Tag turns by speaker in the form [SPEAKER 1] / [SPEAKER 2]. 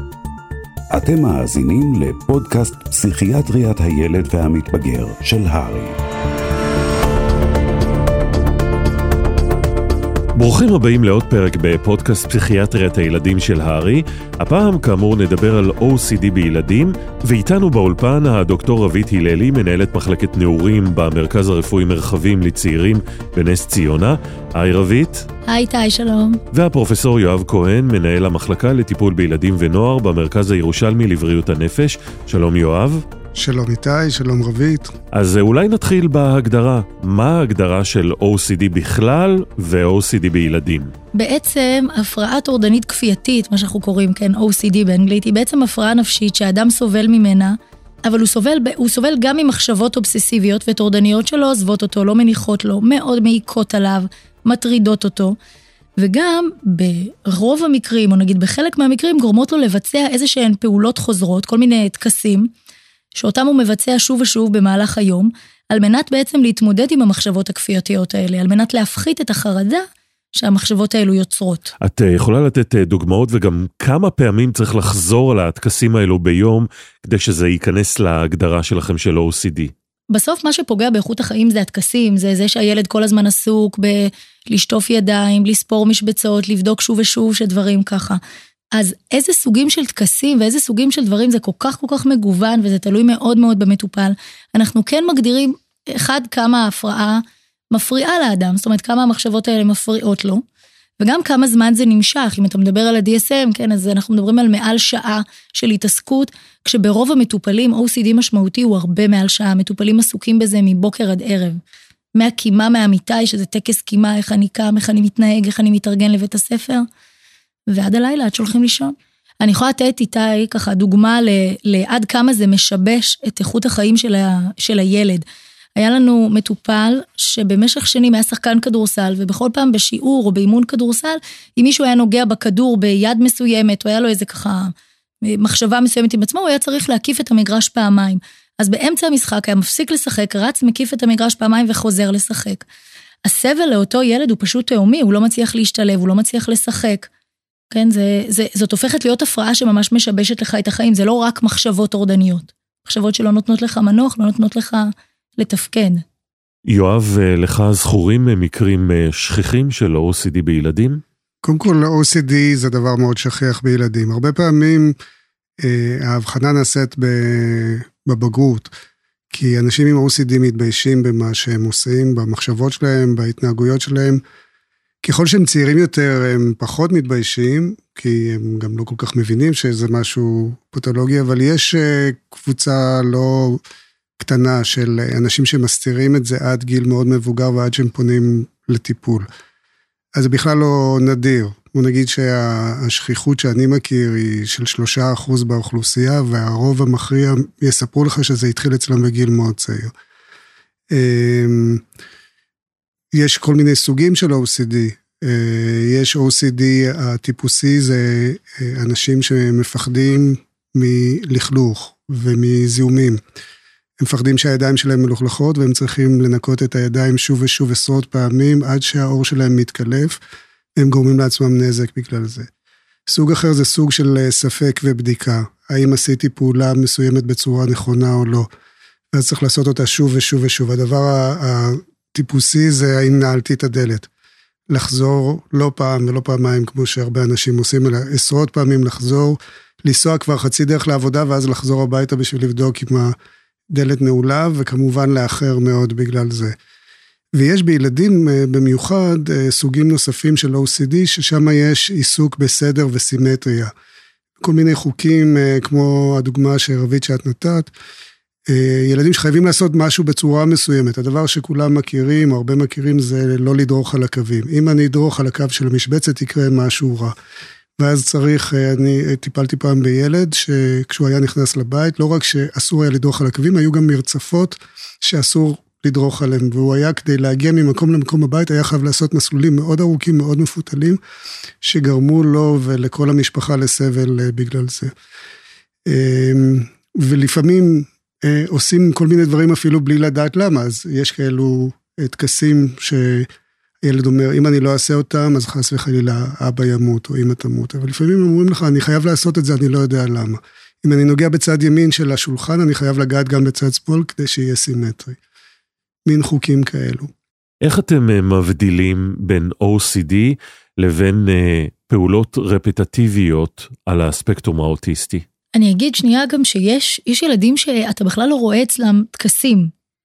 [SPEAKER 1] אתם מאזינים לפודקאסט פסיכיאטריית הילד והמתבגר של הרי.
[SPEAKER 2] ברוכים הבאים לעוד פרק בפודקאסט פסיכיאטריית הילדים של הארי. הפעם כאמור נדבר על OCD בילדים, ואיתנו באולפן הדוקטור רבית הללי, מנהלת מחלקת נעורים במרכז הרפואי מרחבים לצעירים בנס ציונה. היי רבית.
[SPEAKER 3] היי איתי, שלום.
[SPEAKER 2] והפרופסור יואב כהן, מנהל המחלקה לטיפול בילדים ונוער במרכז הירושלמי לבריאות הנפש. שלום יואב.
[SPEAKER 4] שלום איתי, שלום רבית.
[SPEAKER 2] אז אולי נתחיל בהגדרה. מה ההגדרה של OCD בכלל ו-OCD בילדים?
[SPEAKER 3] בעצם הפרעה טורדנית כפייתית, מה שאנחנו קוראים, כן, OCD באנגלית, היא בעצם הפרעה נפשית שהאדם סובל ממנה, אבל הוא סובל, הוא סובל גם ממחשבות אובססיביות וטורדניות שלא עוזבות אותו, לא מניחות לו, מאוד מעיקות עליו, מטרידות אותו. וגם ברוב המקרים, או נגיד בחלק מהמקרים, גורמות לו לבצע איזה שהן פעולות חוזרות, כל מיני טקסים, שאותם הוא מבצע שוב ושוב במהלך היום, על מנת בעצם להתמודד עם המחשבות הכפייתיות האלה, על מנת להפחית את החרדה שהמחשבות האלו יוצרות.
[SPEAKER 2] את אה, יכולה לתת אה, דוגמאות וגם כמה פעמים צריך לחזור על הטקסים האלו ביום כדי שזה ייכנס להגדרה שלכם של OCD?
[SPEAKER 3] בסוף מה שפוגע באיכות החיים זה הטקסים, זה זה שהילד כל הזמן עסוק בלשטוף ידיים, לספור משבצות, לבדוק שוב ושוב שדברים ככה. אז איזה סוגים של טקסים ואיזה סוגים של דברים זה כל כך כל כך מגוון וזה תלוי מאוד מאוד במטופל. אנחנו כן מגדירים, אחד, כמה ההפרעה מפריעה לאדם, זאת אומרת כמה המחשבות האלה מפריעות לו, וגם כמה זמן זה נמשך. אם אתה מדבר על ה-DSM, כן, אז אנחנו מדברים על מעל שעה של התעסקות, כשברוב המטופלים OCD משמעותי הוא הרבה מעל שעה, מטופלים עסוקים בזה מבוקר עד ערב. מהקימה מהמיטה, שזה טקס קימה, איך אני קם, איך אני מתנהג, איך אני מתארגן לבית הספר. ועד הלילה, עד שהולכים לישון. אני יכולה לתת איתי ככה דוגמה לעד כמה זה משבש את איכות החיים של, ה, של הילד. היה לנו מטופל שבמשך שנים היה שחקן כדורסל, ובכל פעם בשיעור או באימון כדורסל, אם מישהו היה נוגע בכדור ביד מסוימת, או היה לו איזה ככה מחשבה מסוימת עם עצמו, הוא היה צריך להקיף את המגרש פעמיים. אז באמצע המשחק היה מפסיק לשחק, רץ, מקיף את המגרש פעמיים וחוזר לשחק. הסבל לאותו ילד הוא פשוט תהומי, הוא לא מצליח להשתלב, הוא לא מצליח לשחק. כן, זה, זה, זאת הופכת להיות הפרעה שממש משבשת לך את החיים, זה לא רק מחשבות טורדניות. מחשבות שלא נותנות לך מנוח, לא נותנות לך לתפקד.
[SPEAKER 2] יואב, אה, לך זכורים מקרים אה, שכיחים של OCD בילדים?
[SPEAKER 4] קודם כל, OCD זה דבר מאוד שכיח בילדים. הרבה פעמים אה, ההבחנה נעשית בבגרות, כי אנשים עם OCD מתביישים במה שהם עושים, במחשבות שלהם, בהתנהגויות שלהם. ככל שהם צעירים יותר, הם פחות מתביישים, כי הם גם לא כל כך מבינים שזה משהו פתולוגי, אבל יש אה, קבוצה לא קטנה של אנשים שמסתירים את זה עד גיל מאוד מבוגר ועד שהם פונים לטיפול. אז זה בכלל לא נדיר. בוא נגיד שהשכיחות שאני מכיר היא של שלושה אחוז באוכלוסייה, והרוב המכריע יספרו לך שזה התחיל אצלם בגיל מאוד צעיר. יש כל מיני סוגים של OCD. אה, יש OCD הטיפוסי, זה אה, אנשים שמפחדים מלכלוך ומזיהומים. הם מפחדים שהידיים שלהם מלוכלכות והם צריכים לנקות את הידיים שוב ושוב עשרות פעמים עד שהאור שלהם מתקלף, והם גורמים לעצמם נזק בגלל זה. סוג אחר זה סוג של אה, ספק ובדיקה, האם עשיתי פעולה מסוימת בצורה נכונה או לא. ואז צריך לעשות אותה שוב ושוב ושוב. הדבר הטיפוסי זה האם נעלתי את הדלת. לחזור לא פעם ולא פעמיים כמו שהרבה אנשים עושים, אלא עשרות פעמים לחזור, לנסוע כבר חצי דרך לעבודה ואז לחזור הביתה בשביל לבדוק אם הדלת נעולה, וכמובן לאחר מאוד בגלל זה. ויש בילדים אה, במיוחד אה, סוגים נוספים של OCD, ששם יש עיסוק בסדר וסימטריה. כל מיני חוקים, אה, כמו הדוגמה שרבית שאת נתת, ילדים שחייבים לעשות משהו בצורה מסוימת. הדבר שכולם מכירים, או הרבה מכירים, זה לא לדרוך על הקווים. אם אני אדרוך על הקו של המשבצת, יקרה משהו רע. ואז צריך, אה, אני אה, טיפלתי פעם בילד שכשהוא היה נכנס לבית, לא רק שאסור היה לדרוך על הקווים, היו גם מרצפות שאסור לדרוך עליהם. והוא היה, כדי להגיע ממקום למקום הבית, היה חייב לעשות מסלולים מאוד ארוכים, מאוד מפותלים, שגרמו לו ולכל המשפחה לסבל בגלל זה. ולפעמים עושים כל מיני דברים אפילו בלי לדעת למה, אז יש כאלו טקסים שילד אומר, אם אני לא אעשה אותם, אז חס וחלילה אבא ימות או אמא תמות, אבל לפעמים אומרים לך, אני חייב לעשות את זה, אני לא יודע למה. אם אני נוגע בצד ימין של השולחן, אני חייב לגעת גם בצד שמאל כדי שיהיה סימטרי. מין חוקים כאלו.
[SPEAKER 2] איך אתם אה, מבדילים בין OCD לבין אה, פעולות רפטטיביות על הספקטרום האוטיסטי?
[SPEAKER 3] אני אגיד שנייה גם שיש, יש ילדים שאתה בכלל לא רואה אצלם טקסים.